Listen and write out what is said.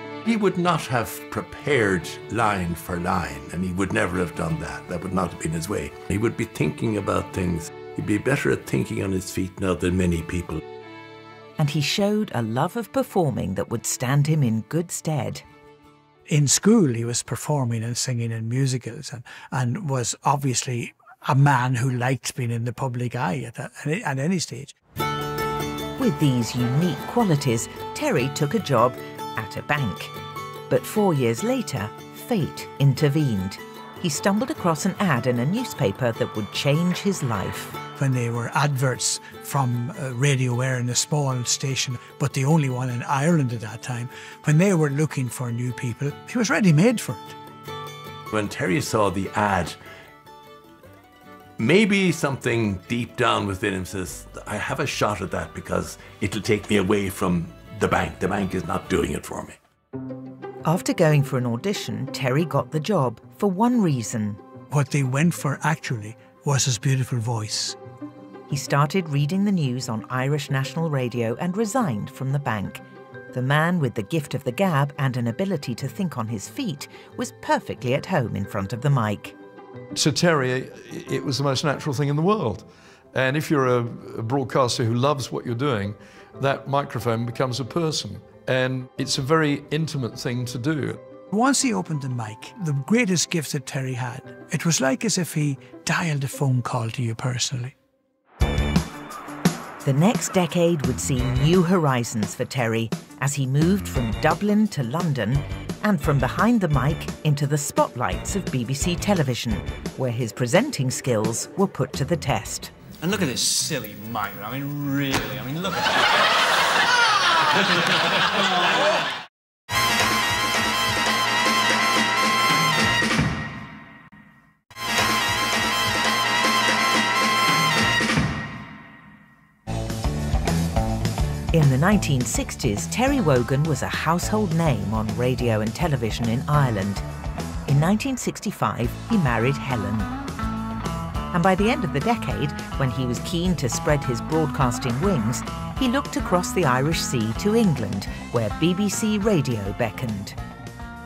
He would not have prepared line for line, and he would never have done that. That would not have been his way. He would be thinking about things. He'd be better at thinking on his feet now than many people. And he showed a love of performing that would stand him in good stead. In school, he was performing and singing in musicals and, and was obviously a man who liked being in the public eye at, that, at any stage. With these unique qualities, Terry took a job at a bank. But four years later, fate intervened. He stumbled across an ad in a newspaper that would change his life. When they were adverts from uh, Radio Éireann a small station, but the only one in Ireland at that time, when they were looking for new people, he was ready made for it. When Terry saw the ad, maybe something deep down within him says, I have a shot at that because it'll take me away from the bank. The bank is not doing it for me. After going for an audition, Terry got the job for one reason. What they went for actually was his beautiful voice. He started reading the news on Irish National Radio and resigned from the bank. The man with the gift of the gab and an ability to think on his feet was perfectly at home in front of the mic. To Terry, it was the most natural thing in the world. And if you're a, broadcaster who loves what you're doing, that microphone becomes a person. And it's a very intimate thing to do. Once he opened the mic, the greatest gift that Terry had, it was like as if he dialed a phone call to you personally. The next decade would see new horizons for Terry as he moved from Dublin to London and from behind the mic into the spotlights of BBC television, where his presenting skills were put to the test. And look at this silly mic. I mean, really, I mean, look at it. In the 1960s, Terry Wogan was a household name on radio and television in Ireland. In 1965, he married Helen. And by the end of the decade, when he was keen to spread his broadcasting wings, he looked across the Irish Sea to England, where BBC Radio beckoned.